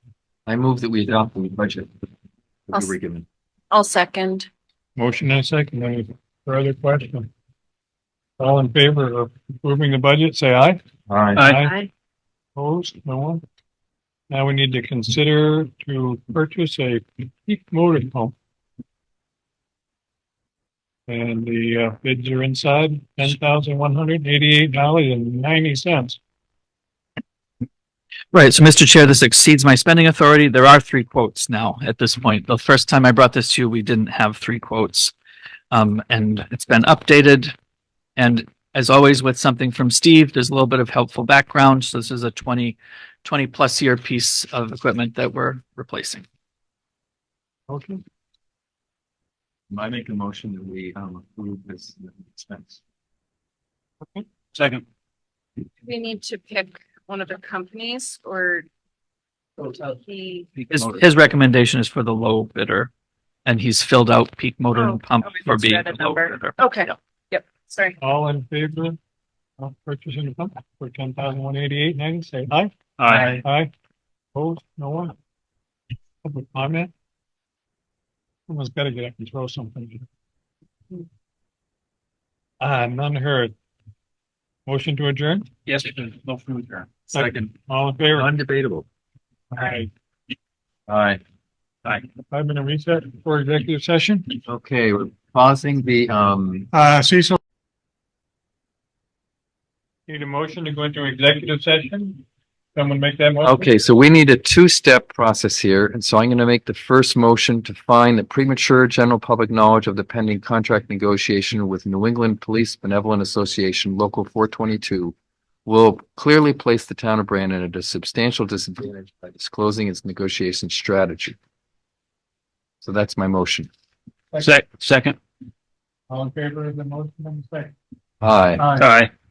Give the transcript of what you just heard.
I move that we adopt the budget. that we I'll s- were given. I'll second. Motion and a second. Any further question? All in favor of approving the budget, say aye. All right. Aye. Aye. Opposed, no one? Now we need to consider to purchase a peak motor pump. And the uh, bids are inside, ten thousand one hundred eighty-eight dollars and ninety cents. Right, so Mr. Chair, this exceeds my spending authority. There are three quotes now at this point. The first time I brought this to you, we didn't have three quotes. Um, and it's been updated. And as always with something from Steve, there's a little bit of helpful background. So this is a 20 20 plus year piece of equipment that we're replacing. Okay, I make a motion that we um approve this expense. Second. We need to pick one of the companies or he. His, his recommendation is for the low bidder. And he's filled out peak motor Oh, and pump oh, I for just being read a the low number. bidder. Okay, Yeah. yep, sorry. all in favor of purchasing the pump for ten thousand one eighty-eight ninety, say aye. Aye. Aye. Opposed, no one? Public comment? Someone's gotta get up and throw something. Ah, none heard. Motion to adjourn, Yes, no food here. Second. all in favor? Undebatable. Aye. All right. Five minute reset for executive session. Okay, we're pausing the um. Uh, Cecil. Need a motion to go into executive session? Someone make that motion? Okay, so we need a two-step process here, and so I'm gonna make the first motion to find that premature general public knowledge of the pending contract negotiation with New England Police Benevolent Association Local four twenty-two will clearly place the town of Brandon at a substantial disadvantage by disclosing its negotiation strategy. So that's my motion. Sec, second. All in favor of the motion, I'm saying. Aye. Aye. Aye.